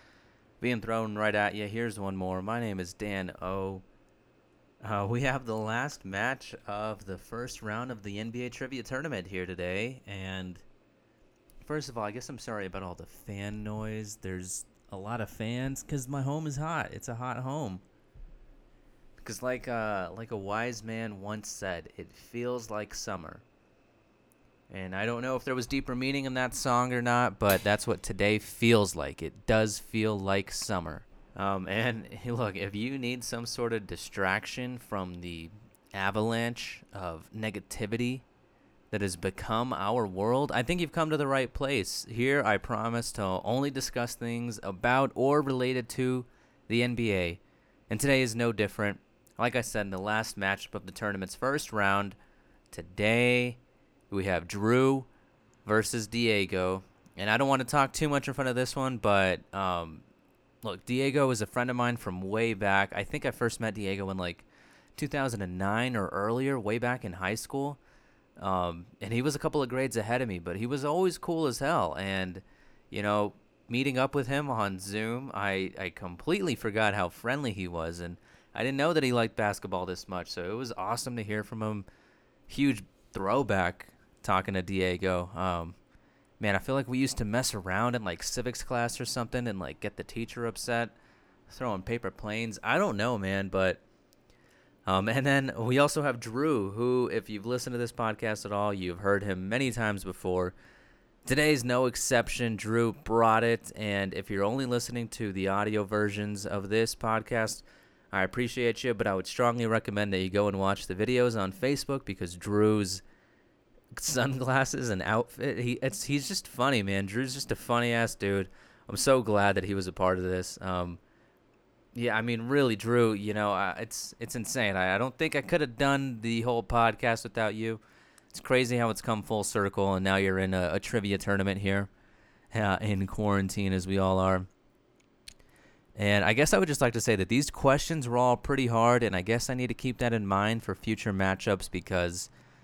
being thrown right at you. Here's one more. My name is Dan O. Uh, we have the last match of the first round of the NBA trivia tournament here today, and First of all, I guess I'm sorry about all the fan noise. There's a lot of fans because my home is hot. It's a hot home. Because like uh, like a wise man once said, it feels like summer. And I don't know if there was deeper meaning in that song or not, but that's what today feels like. It does feel like summer. Um, and hey, look, if you need some sort of distraction from the avalanche of negativity that has become our world, I think you've come to the right place. Here, I promise to only discuss things about or related to the NBA. And today is no different. Like I said in the last matchup of the tournament's first round, today we have Drew versus Diego. And I don't want to talk too much in front of this one, but um, look, Diego is a friend of mine from way back. I think I first met Diego in like 2009 or earlier, way back in high school. Um, and he was a couple of grades ahead of me, but he was always cool as hell. And, you know, meeting up with him on Zoom, I, I completely forgot how friendly he was. And I didn't know that he liked basketball this much. So it was awesome to hear from him. Huge throwback talking to Diego. Um, man, I feel like we used to mess around in like civics class or something and like get the teacher upset, throwing paper planes. I don't know, man, but um, and then we also have Drew, who, if you've listened to this podcast at all, you've heard him many times before. Today's no exception. Drew brought it. And if you're only listening to the audio versions of this podcast, I appreciate you, but I would strongly recommend that you go and watch the videos on Facebook because Drew's sunglasses and outfit. He it's he's just funny, man. Drew's just a funny ass dude. I'm so glad that he was a part of this. Um, yeah, I mean, really, Drew. You know, uh, it's it's insane. I, I don't think I could have done the whole podcast without you. It's crazy how it's come full circle, and now you're in a, a trivia tournament here, uh, in quarantine as we all are. And I guess I would just like to say that these questions were all pretty hard, and I guess I need to keep that in mind for future matchups because